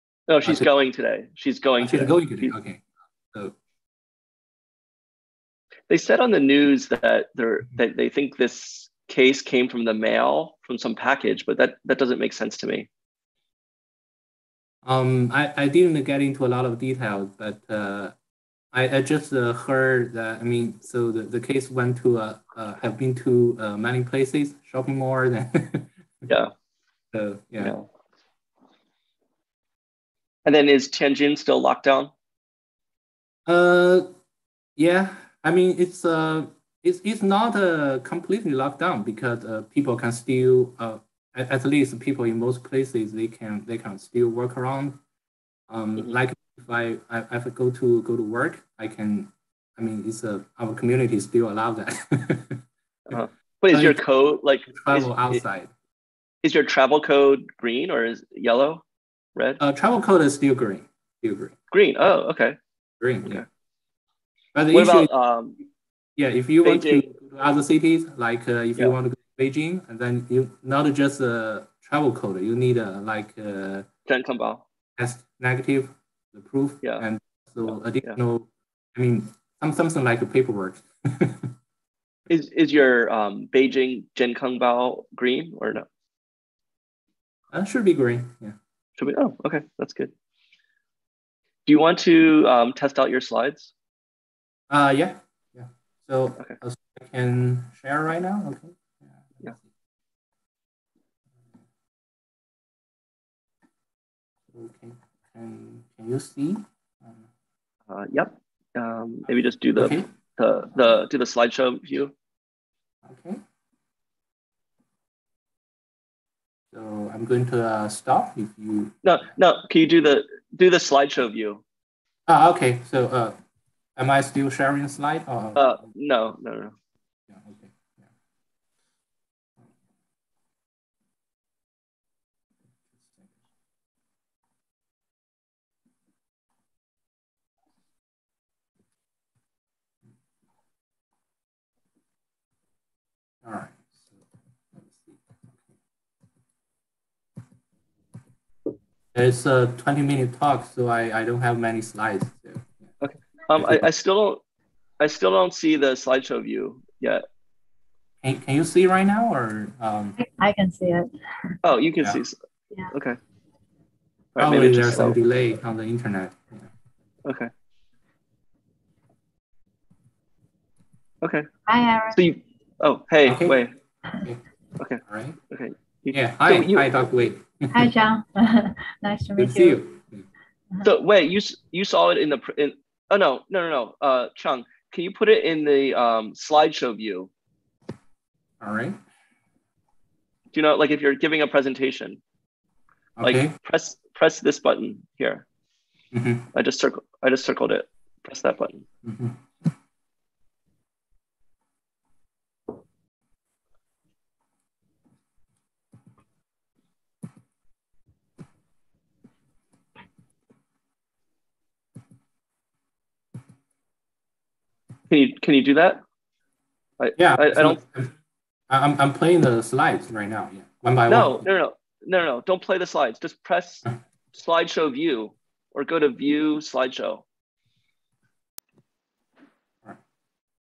No, she's going today. She's going. Oh, she's today. going today. Okay. So they said on the news that they're that they think this case came from the mail from some package, but that that doesn't make sense to me. Um, I, I didn't get into a lot of details, but uh, I, I just uh, heard that. I mean, so the, the case went to uh, uh have been to uh, many places, shopping malls. yeah. So yeah. yeah. And then is Tianjin still locked down? Uh, yeah. I mean, it's uh it's, it's not uh, completely locked down because uh, people can still uh, at, at, least people in most places they can they can still work around um, mm-hmm. like if I, I if I go to go to work I can I mean it's a our community still allow that uh-huh. but is your code like travel is, outside is your travel code green or is yellow red uh, travel code is still green still green green oh okay green okay. yeah but the what issue about um yeah, if you Beijing. want to go to other cities, like uh, if yeah. you want to go to Beijing, and then you not just a travel code, you need a like uh, test negative, the proof, yeah. and so additional. I mean, some something like a paperwork. is is your um, Beijing Bao green or no? Uh, should be green. Yeah. Should be. Oh, okay, that's good. Do you want to um, test out your slides? Uh, yeah. Yeah. So okay. I can share right now. Okay. Yeah. Okay. Can can you see? Uh, yep. Um, maybe just do the okay. the the do the slideshow view. Okay. So I'm going to uh, stop if you. No, no. Can you do the do the slideshow view? Ah, okay. So uh, Am I still sharing a slide? Or? Uh, no, no, no. Yeah, okay. Yeah. All right. It's a 20 minute talk, so I, I don't have many slides. So. Um, I, I still don't, I still don't see the slideshow view yet. Can, can you see right now or? Um... I can see it. Oh, you can yeah. see. Yeah. Okay. Probably right, there's some delay on the internet. Yeah. Okay. Okay. Hi, Aaron. So you, oh, hey, okay. wait. Okay. Okay. All right. Okay. You, yeah. Hi. So you, hi, Dr. Wei. hi, John. nice to meet Good you. you. So wait, you you saw it in the in, Oh no, no, no, no. Uh, Chung, can you put it in the um, slideshow view? All right. Do you know, like if you're giving a presentation, okay. like press press this button here. Mm-hmm. I just circle. I just circled it. Press that button. Mm-hmm. Can you can you do that? I, yeah, I, I don't. I'm, I'm playing the slides right now. Yeah, one by no, one. No, no, no, no, Don't play the slides. Just press slideshow view or go to view slideshow.